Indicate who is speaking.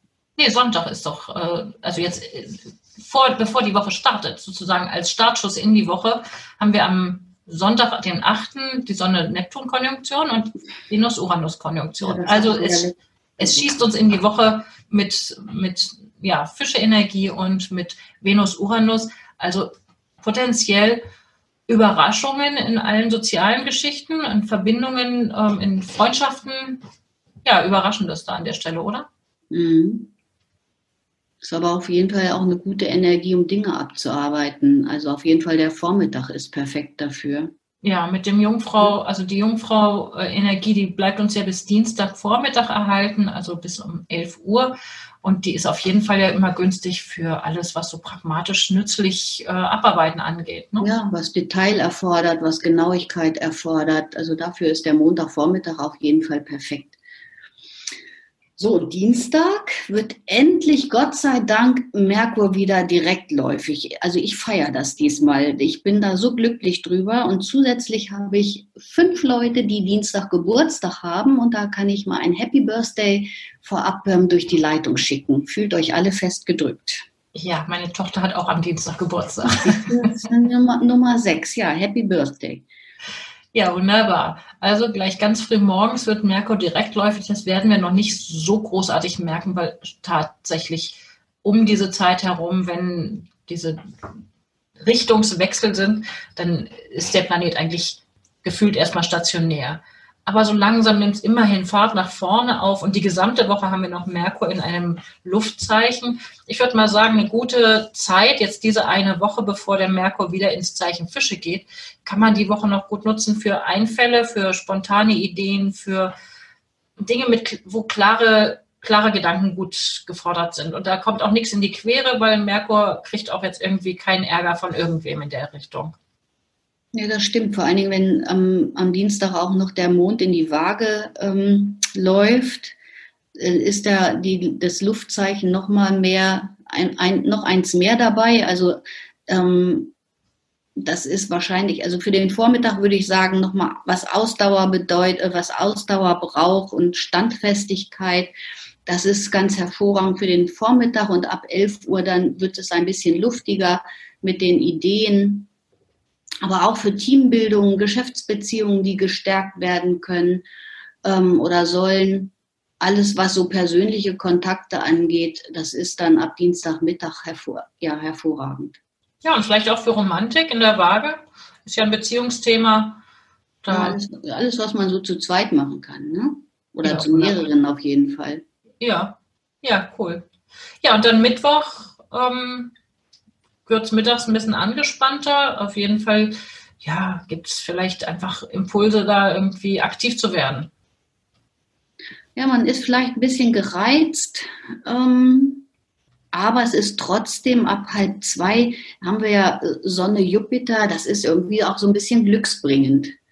Speaker 1: Nee, Sonntag ist doch, äh, also jetzt äh, vor, bevor die Woche startet, sozusagen als Startschuss in die Woche, haben wir am Sonntag, den 8. die Sonne-Neptun-Konjunktion und Venus-Uranus-Konjunktion. Ja, also es, es schießt uns in die Woche mit, mit ja, Fische-Energie und mit Venus-Uranus. Also potenziell Überraschungen in allen sozialen Geschichten, in Verbindungen, ähm, in Freundschaften. Ja, überraschendes da an der Stelle, oder? Mhm.
Speaker 2: Ist aber auf jeden Fall auch eine gute Energie, um Dinge abzuarbeiten. Also auf jeden Fall der Vormittag ist perfekt dafür.
Speaker 1: Ja, mit dem Jungfrau, also die Jungfrau-Energie, die bleibt uns ja bis Dienstagvormittag erhalten, also bis um 11 Uhr. Und die ist auf jeden Fall ja immer günstig für alles, was so pragmatisch nützlich äh, abarbeiten angeht.
Speaker 2: Ne? Ja, was Detail erfordert, was Genauigkeit erfordert. Also dafür ist der Montagvormittag auf jeden Fall perfekt. So, Dienstag wird endlich, Gott sei Dank, Merkur wieder direktläufig. Also ich feiere das diesmal. Ich bin da so glücklich drüber. Und zusätzlich habe ich fünf Leute, die Dienstag Geburtstag haben. Und da kann ich mal ein Happy Birthday vorab ähm, durch die Leitung schicken. Fühlt euch alle fest gedrückt.
Speaker 1: Ja, meine Tochter hat auch am Dienstag Geburtstag.
Speaker 2: Nummer, Nummer sechs, ja, Happy Birthday.
Speaker 1: Ja, wunderbar. Also gleich ganz früh morgens wird Merkur direktläufig. Das werden wir noch nicht so großartig merken, weil tatsächlich um diese Zeit herum, wenn diese Richtungswechsel sind, dann ist der Planet eigentlich gefühlt erstmal stationär. Aber so langsam nimmt es immerhin Fahrt nach vorne auf und die gesamte Woche haben wir noch Merkur in einem Luftzeichen. Ich würde mal sagen, eine gute Zeit, jetzt diese eine Woche, bevor der Merkur wieder ins Zeichen Fische geht, kann man die Woche noch gut nutzen für Einfälle, für spontane Ideen, für Dinge, mit, wo klare, klare Gedanken gut gefordert sind. Und da kommt auch nichts in die Quere, weil Merkur kriegt auch jetzt irgendwie keinen Ärger von irgendwem in der Richtung.
Speaker 2: Ja, das stimmt. Vor allen Dingen, wenn am, am Dienstag auch noch der Mond in die Waage ähm, läuft, äh, ist da die, das Luftzeichen noch mal mehr, ein, ein, noch eins mehr dabei. Also ähm, das ist wahrscheinlich, also für den Vormittag würde ich sagen, noch mal was Ausdauer bedeutet, äh, was Ausdauer braucht und Standfestigkeit. Das ist ganz hervorragend für den Vormittag und ab 11 Uhr dann wird es ein bisschen luftiger mit den Ideen aber auch für Teambildung, Geschäftsbeziehungen, die gestärkt werden können ähm, oder sollen. Alles, was so persönliche Kontakte angeht, das ist dann ab Dienstagmittag hervor, ja, hervorragend.
Speaker 1: Ja, und vielleicht auch für Romantik in der Waage. Ist ja ein Beziehungsthema.
Speaker 2: Ja, alles, alles, was man so zu zweit machen kann, ne? Oder ja, zu mehreren auf jeden Fall.
Speaker 1: Ja, ja, cool. Ja, und dann Mittwoch ähm, wird es mittags ein bisschen angespannter. Auf jeden Fall, ja, gibt es vielleicht einfach Impulse, da irgendwie aktiv zu werden.
Speaker 2: Ja, man ist vielleicht ein bisschen gereizt, ähm, aber es ist trotzdem ab halb zwei haben wir ja Sonne Jupiter, das ist irgendwie auch so ein bisschen glücksbringend.